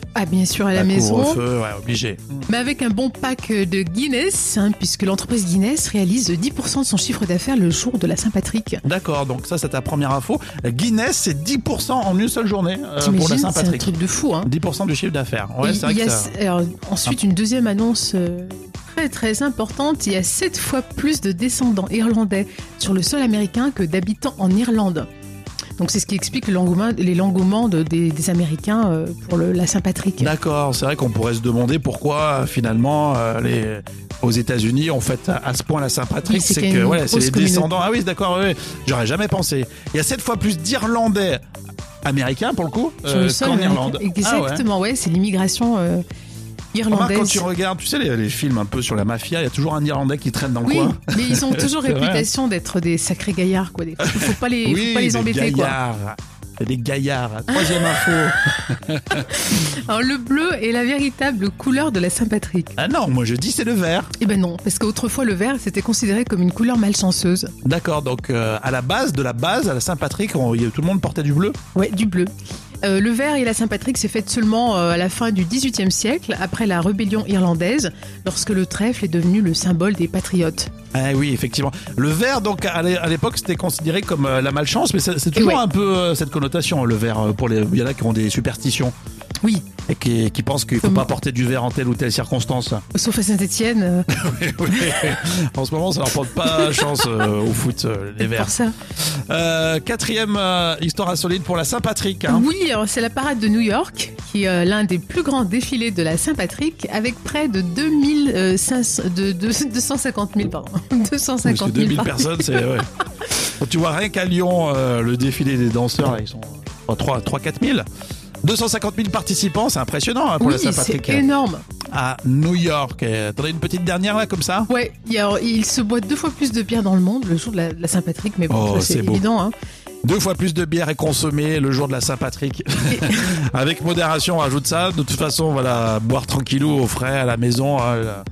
Ah bien sûr à la Bah, maison, couvre-feu, ouais, obligé. mais avec un bon pack de Guinness, hein, puisque l'entreprise Guinness réalise 10% de son chiffre d'affaires le jour de la Euh, Saint-Patrick. D'accord, donc ça, c'est ta première info. Guinness, c'est 10% en une seule journée euh, pour la T'imagines, c'est un Saint-Patrick. truc de fou. Hein. 10% du chiffre d'affaires. Ouais, Et c'est vrai il y que a- ça- alors, ensuite, une deuxième annonce euh, très très importante, il y a 7 fois plus de descendants irlandais sur le sol américain que d'habitants en Irlande. Donc c'est ce qui explique l'engouement- les l'engouement de- des, des Américains euh, pour le- la Saint-Patrick. D'accord, c'est vrai qu'on pourrait se demander pourquoi euh, finalement euh, les aux États-Unis on fait à, à ce point la Saint-Patrick, Oui, c'est qu'il y a que une ouais, c'est grosse les communauté. descendants. Ah oui, d'accord, oui, oui. j'aurais jamais pensé. Il y a 7 fois plus d'Irlandais américains pour le coup Sur euh, le sol qu'en américain. Irlande. Ah ouais. Exactement, ouais, c'est l'immigration euh, Remarque, irlandaise. quand tu regardes, tu sais les, les films un peu sur la mafia, il y a toujours un Irlandais qui traîne dans le Oui, coin. mais ils ont toujours C'est vrai. réputation d'être des sacrés gaillards, quoi. Des- Faut, faut pas les, faut oui, pas les des embêter, quoi. gaillards. C'est Des gaillards. Troisième info. Alors, le bleu est la véritable couleur de la Saint-Patrick. Ah non, moi je dis c'est le vert. Eh ben non, parce qu'autrefois le vert c'était considéré comme une couleur malchanceuse. D'accord, donc euh, à la base, de la base, à la Saint-Patrick, on- il y a- tout le monde portait du bleu. Ouais, du bleu. Euh, le vert et la Saint-Patrick s'est faite seulement euh, à la fin du XVIIIe siècle, après la rébellion irlandaise, lorsque le trèfle est devenu le symbole des patriotes. Ah oui, effectivement. Le vert, donc à l'é- à l'époque, c'était considéré comme euh, la malchance, mais c'est c'est toujours Ouais. un peu euh, cette connotation, le vert, euh, pour les... Il y en a qui ont des superstitions Oui, Hum. et qui, qui pensent qu'il ne faut Comme- pas porter du vert en telle ou telle circonstance. sauf à Saint-Étienne, euh, Oui. en ce moment, ça leur porte pas chance euh, au foot, euh, les verts. pour ça. Euh, quatrième euh, histoire insolite pour la Saint-Patrick. hein. Oui, alors c'est la parade de New York, qui est euh, l'un des plus grands défilés de la Saint-Patrick, avec près de 2000, euh, 500 de, de- 250 000, pardon. 250 Parce que 000, 2000 pardon. personnes, c'est. ouais. Quand tu vois rien qu'à Lyon, euh, le défilé des danseurs, là, ils sont 3-4 000. 250 000 participants, c'est impressionnant hein, pour Oui, la Saint-Patrick. c'est énorme. À New York. Euh, T'en as une petite dernière là, comme ça Ouais, il y a- il se boit deux fois plus de bière dans le monde le jour de la, de la Saint-Patrick, mais Oh, bon, ça, c'est c'est beau. évident. Hein. Deux fois plus de bière est consommée le jour de la Saint-Patrick. Avec modération, on rajoute ça. De toute façon, on va la boire tranquillou au frais à la maison. hein.